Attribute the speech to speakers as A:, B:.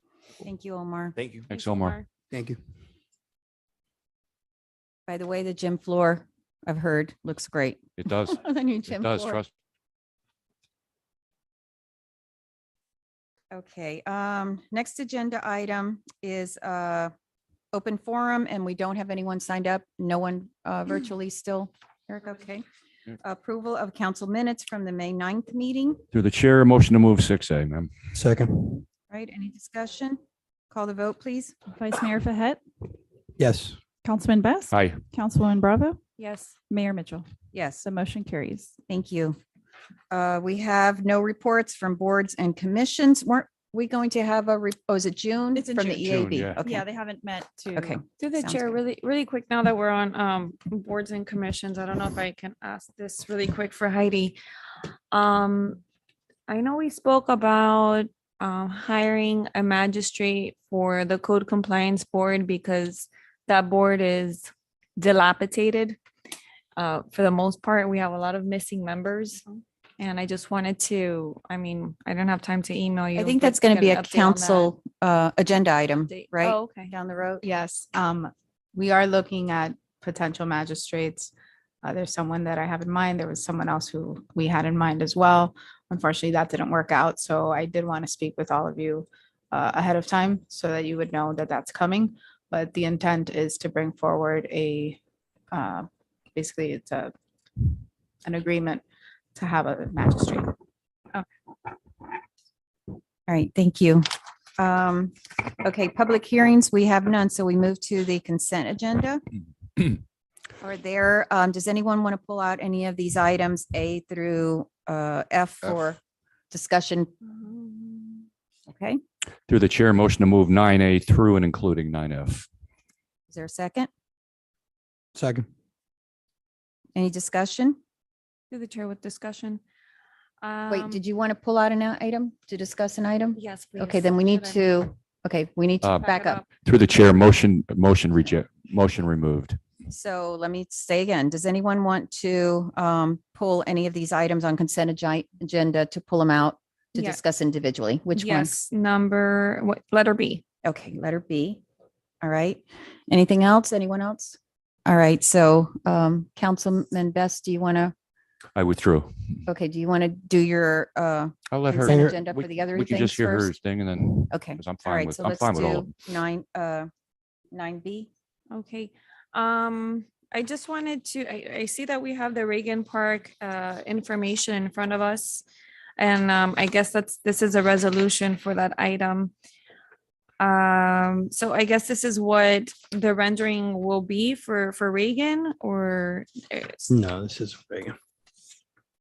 A: Thank you, Omar.
B: Thank you.
C: Thanks, Omar.
D: Thank you.
A: By the way, the gym floor, I've heard, looks great.
C: It does.
A: The new
C: It
A: gym
C: does.
A: floor.
C: Trust.
A: Okay, um, next agenda item is, uh, open forum and we don't have anyone signed up. No one, uh, virtually still. Eric, okay.
C: Yeah.
A: Approval of council minutes from the May 9th meeting,
C: Through the chair, motion to move six A, ma'am.
D: Second.
A: right? Any discussion? Call the vote, please.
E: Vice Mayor Fahet,
D: Yes.
E: Councilman Best,
C: Hi.
E: Councilwoman Bravo,
A: Yes.
E: Mayor Mitchell.
A: Yes,
E: So motion carries.
A: thank you. Uh, we have no reports from boards and commissions. Weren't we going to have a, re- oh, is it June?
E: It's in
A: From the
C: June. June, yeah.
A: EAB, okay,
E: they haven't met to.
A: okay.
F: Through the
A: Sounds
F: chair,
A: good.
F: really, really quick, now that we're on um boards and commissions, I don't know if I can ask this really quick for Heidi. Um, I know we spoke about um hiring a magistrate for the code compliance board because that board is dilapidated. Uh, for the most part, we have a lot of missing members.
A: Mm-hmm.
F: And I just wanted to, I mean, I don't have time to email you.
A: I think
F: but
A: that's going to
F: get
A: be
F: an
A: a
F: update on that.
A: council, uh, agenda item,
F: Update-
A: right?
F: Oh, Okay.
A: Down the road.
G: Yes, um, we are looking at potential magistrates. Uh, there's someone that I have in mind. There was someone else who we had in mind as well. Unfortunately, that didn't work out, so I did want to speak with all of you uh, ahead of time so that you would know that that's coming. But the intent is to bring forward a, uh, basically it's a, an agreement to have a magistrate.
A: All right, thank you. Um, okay, public hearings, we have none, so we move to the consent agenda. Are there, um, does anyone want to pull out any of these items, A through, uh, F for discussion? Okay,
C: Through the chair, motion to move nine A through and including nine F.
A: is there a second?
D: Second.
A: Any discussion?
F: Through the chair with discussion.
A: Wait,
F: Um,
A: did you want to pull out an uh, item to discuss an item?
F: Yes.
A: Okay,
F: please.
A: then we need
F: Should I
A: to, okay, we need to
C: Uh,
A: back up.
C: Through the chair, motion, motion reject, motion removed.
A: So let me say again, does anyone want to um, pull any of these items on consent agi- agenda to pull them out to
F: Yeah.
A: discuss individually? Which ones?
F: Yes, number, what, letter B.
A: Okay, letter B. All right. Anything else? Anyone else? All right, so um, Councilman Best, do you want to,
C: I withdrew.
A: okay, do you want to do your, uh,
C: I'll let her.
A: Consent
D: Mayor-
A: agenda
C: we-
A: for the other
C: We can
A: things
C: just hear her
A: first?
C: thing and then,
A: Okay.
C: because I'm
A: All
C: fine
A: right,
C: with,
A: so
C: I'm
A: let's
C: fine with all. of
A: do
C: them.
A: nine, uh, nine B.
F: Okay, um, I just wanted to, I, I see that we have the Reagan Park, uh, information in front of us. And, um, I guess that's, this is a resolution for that item. Um, so I guess this is what the rendering will be for, for Reagan or eh, it's-
D: No, this is Reagan.